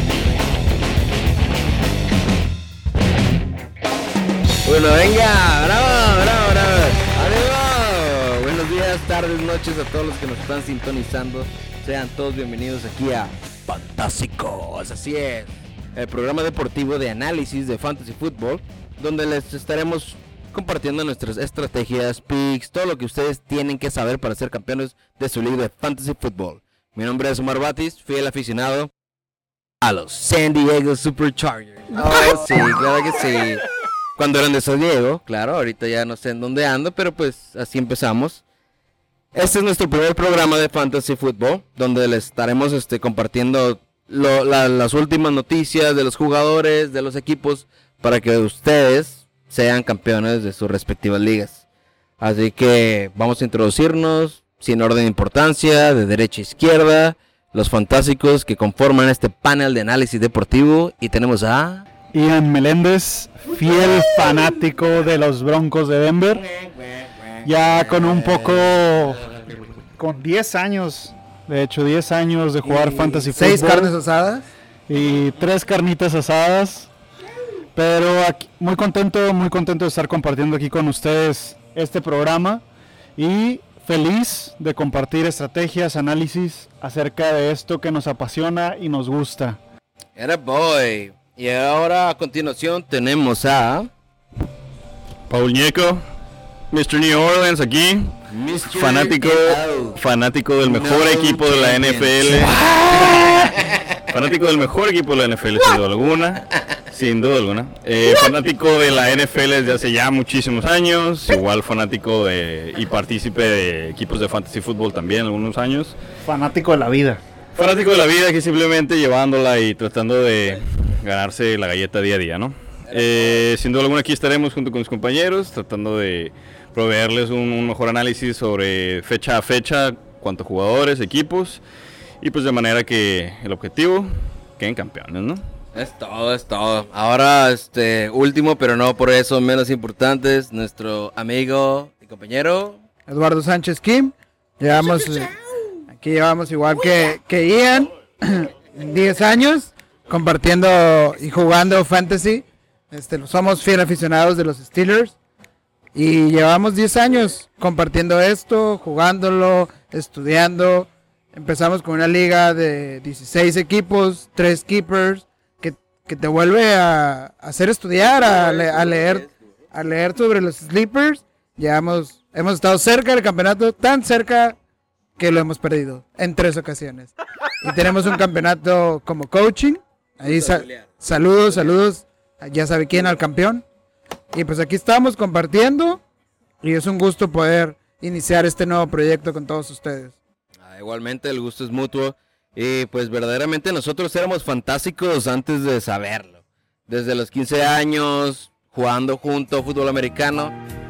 Bueno, venga, bravo, bravo, bravo. Arriba. Buenos días, tardes, noches a todos los que nos están sintonizando. Sean todos bienvenidos aquí a Fantásticos, así es. El programa deportivo de análisis de Fantasy Football, donde les estaremos compartiendo nuestras estrategias, picks, todo lo que ustedes tienen que saber para ser campeones de su liga de Fantasy Football. Mi nombre es Omar Batis, fiel aficionado a los San Diego Superchargers. Oh, sí, claro que sí. Cuando eran de San Diego, claro, ahorita ya no sé en dónde ando, pero pues así empezamos. Este es nuestro primer programa de Fantasy Football, donde les estaremos este, compartiendo las últimas noticias de los jugadores, de los equipos, para que ustedes sean campeones de sus respectivas ligas. Así que vamos a introducirnos, sin orden de importancia, de derecha a izquierda, los fantásticos que conforman este panel de análisis deportivo. Y tenemos a... Ian Meléndez, fiel fanático de los Broncos de Denver. Ya con un poco. con 10 años. De hecho, 10 años de jugar Fantasy Seis Football. carnes asadas. y tres carnitas asadas. Pero aquí- muy contento, muy contento de estar compartiendo aquí con ustedes este programa y feliz de compartir estrategias, análisis acerca de esto que nos apasiona y nos gusta. Era boy. Y ahora a continuación tenemos a... Paul Ñeco, Mr. New Orleans aquí, Mr. fanático, fanático del mejor No equipo de la. NFL. fanático del mejor equipo de la NFL, sin duda alguna. Sin duda alguna. Eh, fanático de la NFL desde hace ya muchísimos años. Igual fanático de y partícipe de equipos de fantasy fútbol también algunos años. Fanático de la vida. Fanático de la vida que simplemente llevándola y tratando de ganarse la galleta día a día, ¿no? Eh, sin duda alguna aquí estaremos junto con mis compañeros tratando de proveerles un, un mejor análisis sobre fecha a fecha, cuántos jugadores, equipos y pues de manera que el objetivo queden campeones, ¿no? Es todo, es todo. Ahora, este, último, pero no por eso menos importante, es nuestro amigo y compañero. Eduardo Sánchez Kim. Llevamos. Aquí llevamos igual que, que Ian. 10 años compartiendo y jugando fantasy. Este, somos fiel aficionados de los Steelers. Y llevamos 10 años compartiendo esto, jugándolo, estudiando. Empezamos con una liga de 16 equipos, 3 keepers, que, que te vuelve a, hacer estudiar, a, le- a leer, a leer sobre los sleepers. Llevamos, hemos estado cerca del campeonato, tan cerca que lo hemos perdido en tres ocasiones. Y tenemos un campeonato como coaching. Ahí sa- saludos, saludos. Ya sabe quién al campeón. Y pues aquí estamos compartiendo. Y es un gusto poder iniciar este nuevo proyecto con todos ustedes. Ah, igualmente, el gusto es mutuo. Y pues verdaderamente nosotros éramos fantásticos antes de saberlo. Desde los 15 años, jugando junto fútbol americano.